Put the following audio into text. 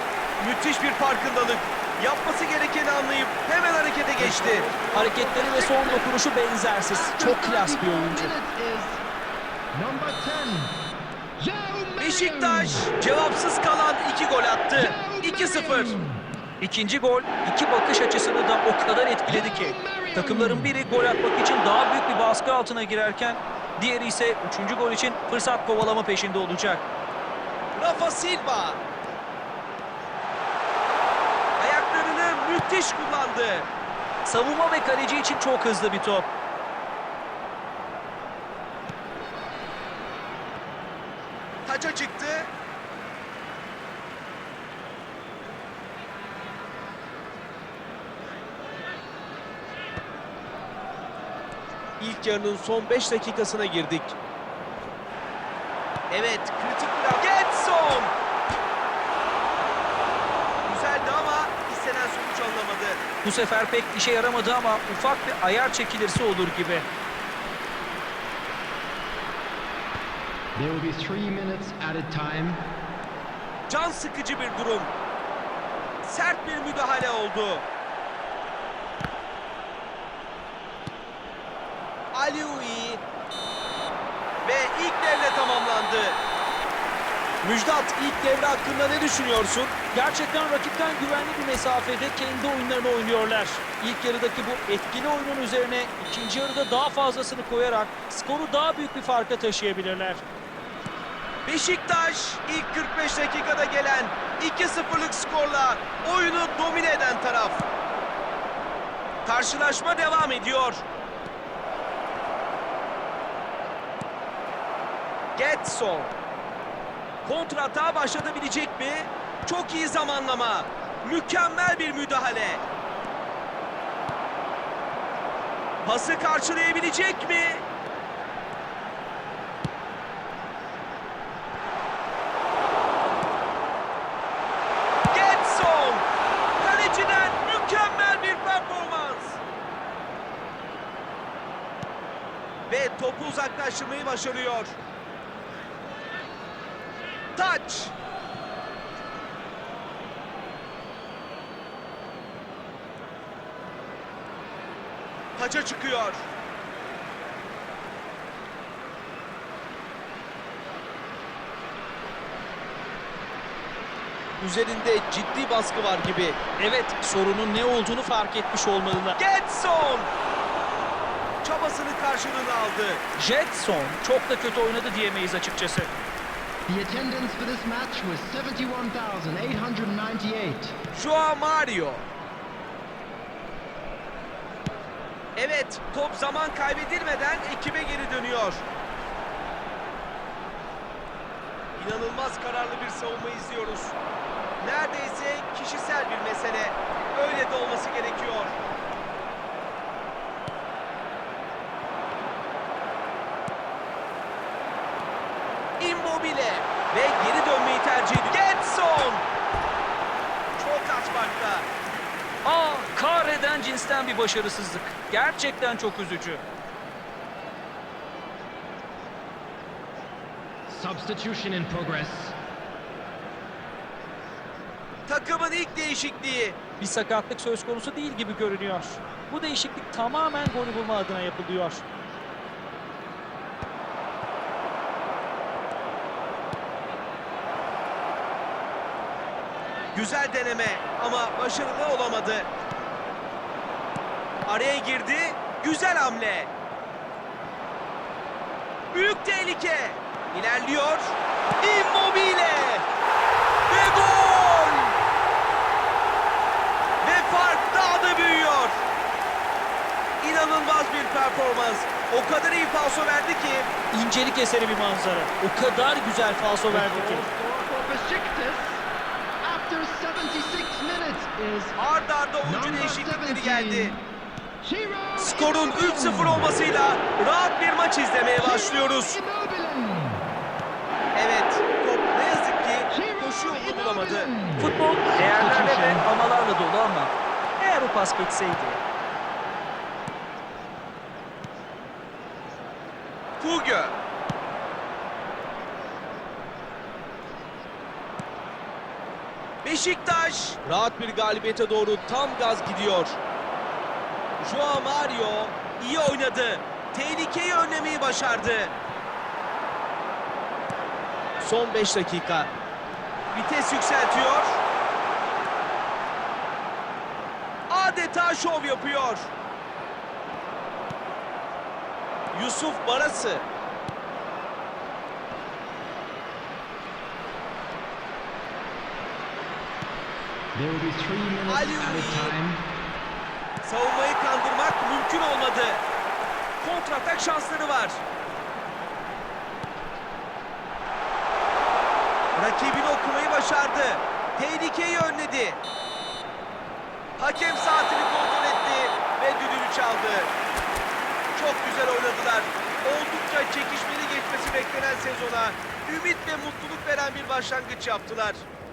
Müthiş bir farkındalık. Yapması gerekeni anlayıp hemen harekete geçti. Hareketleri ve son dokunuşu benzersiz. Çok klas bir oyuncu. Beşiktaş cevapsız kalan iki gol attı. 2-0. İkinci gol iki bakış açısını da o kadar etkiledi ki. Takımların biri gol atmak için daha büyük bir baskı altına girerken diğeri ise üçüncü gol için fırsat kovalama peşinde olacak. Rafa Silva. Ayaklarını müthiş kullandı. Savunma ve kaleci için çok hızlı bir top. Taça çıktı. İlk yarının son 5 dakikasına girdik. Evet, kritik bir. Getson! Güzeldi ama Bu sefer pek işe yaramadı ama ufak bir ayar çekilirse olur gibi. There will be three minutes added time. Can sıkıcı bir durum. Sert bir müdahale oldu. Aliui ve ilk devre tamamlandı. Müjdat ilk devre hakkında ne düşünüyorsun? Gerçekten rakipten güvenli bir mesafede kendi oyunlarını oynuyorlar. İlk yarıdaki bu etkili oyunun üzerine ikinci yarıda daha fazlasını koyarak skoru daha büyük bir farka taşıyabilirler. Beşiktaş ilk 45 dakikada gelen 2-0'lık skorla oyunu domine eden taraf. Karşılaşma devam ediyor. Getson. Kontratağa başlatabilecek mi? Çok iyi zamanlama. Mükemmel bir müdahale. Pası karşılayabilecek mi? Getson! Kaleciden mükemmel bir performans. Ve uzaklaştırmayı başarıyor. Taç! Taça çıkıyor. Üzerinde ciddi baskı var gibi. Evet, sorunun ne olduğunu fark etmiş olmalılar. Getson! Çabasının karşılığını aldı. Jetson çok da kötü oynadı diyemeyiz açıkçası. The attendance for this match was 71,898. Joao Mario. Evet, top zaman kaybedilmeden ekibe geri dönüyor. İnanılmaz kararlı bir savunma izliyoruz. Neredeyse kişisel bir mesele. Öyle de olması gerekiyor. Immobile ve geri dönmeyi tercih ediyor. Getson! Çok az farkla. Aa, kahreden cinsten bir başarısızlık. Gerçekten çok üzücü. Substitution in progress. Takımın ilk değişikliği. Bir sakatlık söz konusu değil gibi görünüyor. Bu değişiklik tamamen golü bulma adına yapılıyor. Güzel deneme ama başarılı olamadı. Araya girdi. Güzel hamle. Büyük tehlike. İlerliyor. Immobile. Ve gol. Ve fark daha da büyüyor. İnanılmaz bir performans. O kadar iyi falso verdi ki İncelik eseri bir manzara. O kadar güzel falso verdi ki. Goal scorer for Besiktas after 76 minutes is ard arda oyuncu değişiklikleri 17. geldi. Skorun Immobile. 3-0 olmasıyla rahat bir maç izlemeye başlıyoruz. Evet, top ne yazık ki koşu yolunu bulamadı. Futbol değerlerle ve amalarla dolu ama eğer o pas geçseydi. Fugö. Beşiktaş rahat bir galibiyete doğru tam gaz gidiyor. Joao Mario iyi oynadı. Tehlikeyi önlemeyi başardı. Son 5 dakika. Vites yükseltiyor. Adeta şov yapıyor. Yusuf Barası. There will be three minutes Ali. Savunmayı kandırmak mümkün olmadı. Kontratak şansları var. Rakibini okumayı başardı. Tehlikeyi önledi. Hakem saatini kontrol etti ve düdüğünü çaldı. Çok güzel oynadılar. Oldukça çekişmeli geçmesi beklenen sezona ümit ve mutluluk veren bir başlangıç yaptılar.